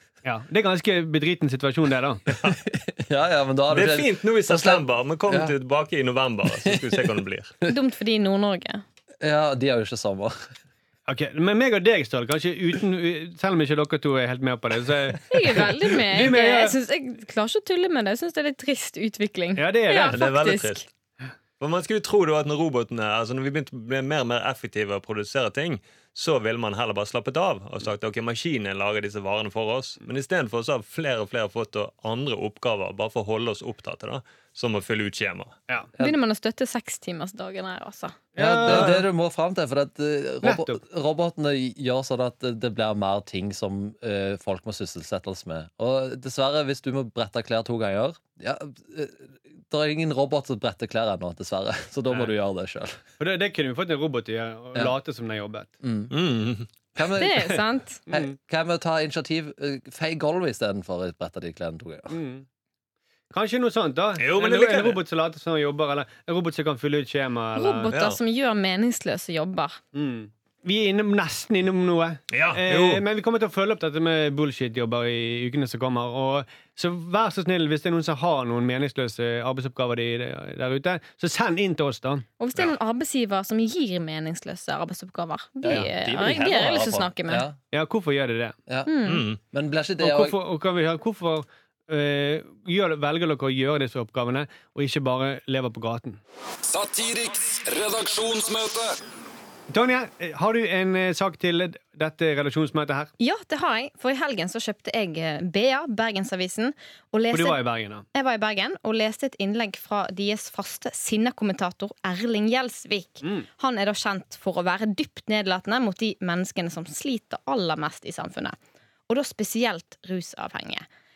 Ja, Det er ganske bedriten situasjon, det, da. ja, ja men da har du Det er ikke- fint nå i september, men kom Ja. tilbake i november, så skal vi se hvordan det blir. Dumt fordi i Nord-Norge. Ja, De har jo ikke sommer. Ok, Men meg og deg, Ståle, kanskje uten Selv om ikke dere to er helt med på det, så er- Jeg er veldig med. Du er Jeg, med, ja. jeg, synes, jeg klarer ikke å tulle med det. Jeg syns det er litt trist utvikling. Ja, det er det. Ja, Det er veldig faktisk. trist. For man skulle tro da at når robotene Altså når vi begynte å bli mer og mer effektive og produsere ting, så ville man heller bare slappet av og sagt ok, maskinene lager disse varene for oss. Men istedenfor så har flere og flere fått da andre oppgaver bare for å holde oss opptatt, da, som å fylle ut skjema. Ja. Begynner man å støtte sekstimersdagen her, altså. Ja, det er det du må fram til. For at eh, robo Nettopp. robotene gjør sånn at det blir mer ting som eh, folk må sysselsettes med. Og dessverre, hvis du må brette klær to ganger ja, eh, Det er ingen robot som bretter klær ennå, dessverre. Så da må Nei. du gjøre det sjøl. Og det, det kunne vi fått en robot til å gjøre, og Ja. late som den jobbet. Mm. Hva med Det er sant. hei, hva med å ta initiativ? eh, Fei gulvet istedenfor å brette de klærne to ganger. Mm. Kanskje noe sånt, da. Jo, men en, det liker en jeg. robot som later som den jobber, eller en robot som kan fylle ut skjema. Eller, Roboter Ja. som gjør meningsløse jobber. Mm. Vi er innom, nesten innom noe. Ja, Eh, men vi kommer til å følge opp dette med bullshit-jobber i ukene som kommer. Og, så vær så snill, hvis det er noen som har noen meningsløse arbeidsoppgaver de, der ute, så send inn til oss, da. Og hvis det er noen arbeidsgiver som gir meningsløse arbeidsoppgaver, de, Ja, ja, ja, de, de vil jeg har jeg heller lyst til å høre på. snakke med. Ja, Ja, hvorfor gjør de det? ja. Mm. Men blir ikke Og det òg hvorfor, og kan vi høre, hvorfor eh, gjør, velger dere å gjøre disse oppgavene, og ikke bare lever på gaten? Satiriks redaksjonsmøte. Tonje, eh, har du en eh, sak til dette redaksjonsmøtet her? Ja, det har jeg. For i helgen så kjøpte jeg eh, BA, Bergensavisen, og For du leste var i Bergen, da. Jeg var i Bergen og leste et innlegg fra deres faste sinna-kommentator Erling Gjelsvik. Han er da kjent for å være dypt nedlatende mot de menneskene som sliter aller mest i samfunnet. Og da spesielt rusavhengige.